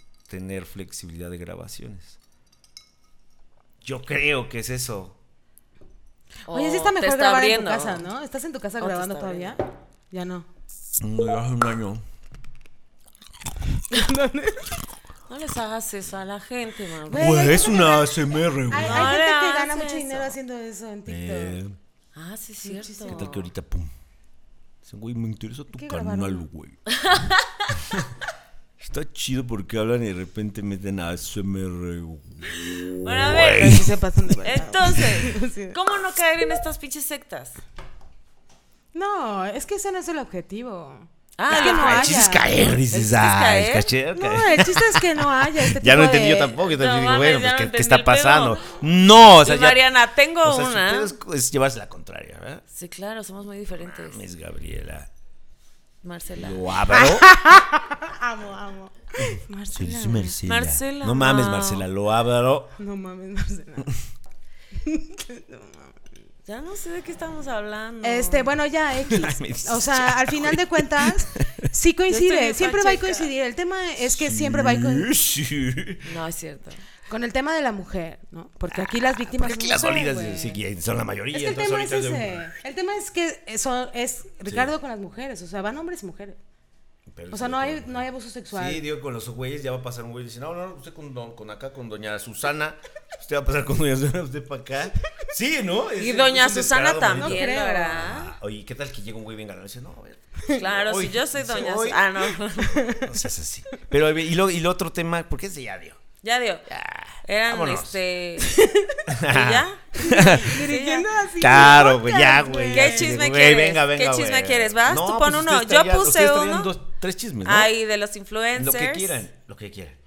tener flexibilidad de grabaciones. Yo creo que es eso. o Oye, sí está te mejor está grabar abriendo. en tu casa, ¿no? ¿Estás en tu casa O te grabando está todavía? Ya no. Hace un año. No les hagas eso a la gente, man. Güey, Pues hay gente que gana- ASMR, No Hay, hay gente le que gana hagas mucho dinero eso. haciendo eso en TikTok. Eh, Ah, sí, es cierto. ¿Qué tal que ahorita, pum? Dicen, güey, me interesa tu que grabar canal, uno. güey. Está chido porque hablan y de repente meten a ASMR, güey. Bueno, a ver. Pero sí se pasan de verdad. Sí. Entonces, ¿cómo no caer en estas pinches sectas? No, es que ese no es el objetivo. Ah, es que no el El haya. chiste es caer, dices, chiste es ah, es caer". caché, No, el chiste es que no haya este Ya tipo no de- entendí yo tampoco, yo No también digo, mames, bueno, ya no pues, ¿qué, qué entendí está el pedo. pasando? No, o sea, Y ya- pues, Mariana, tengo o sea, su una. pedo es, es llevarse la contraria, ¿verdad? Sí, claro, somos muy diferentes. Mames, Gabriela, Marcela. lo abro. Amo, amo. Se Marcela. dice Marcela. Marcela, No mames, wow. Marcela, lo abro. No mames, Marcela. Ya no sé de qué estamos hablando. Este, bueno, ya me dices, X. O sea, al final de cuentas, sí Yo estoy coincide. bien Siempre va a pacheca. coincidir. El tema es que siempre va Pues a coincidir. Sí. No, es cierto. Con el tema de la mujer, ¿no? Porque aquí las víctimas. Porque aquí son las mujeres, güey. sólidas sí, que son la mayoría. Es que el entonces tema es ahorita ese. El tema es que eso es Ricardo con las mujeres. O sea, van hombres y mujeres. Pero O sea, sí, no hay, pero- no hay abuso sexual. Sí, digo, con los güeyes ya va a pasar un güey y dice, no, no, usted con, don- con acá, con doña Susana, usted va a pasar con doña Susana, usted para acá. Sí, ¿no? Es- Y es doña un Susana descarado, también, No manito. creo. lo hará. Ah, Oye, ¿qué tal que llega un güey bien ganado? Y dice, no, a ver. Claro, Hoy, si yo soy dice, doña. hoy. Ah, no. O sea, es así. Pero, a ver, y lo, y lo otro tema, ¿por qué ese ya dio? Ya dio. Eran vámonos. este. ¿Y ya? Sí, ya. Dirigiendo así. Ah, Claro, güey, ya, güey. ¿Qué ya, chisme güey, quieres? Venga, venga, ¿Qué chisme güey. quieres? ¿Vas? Tú pon pues uno. ustedes Yo traían- puse ustedes traían uno. dos- tres chismes, ¿no? Ay, de los influencers. Lo que quieran, lo que quieran.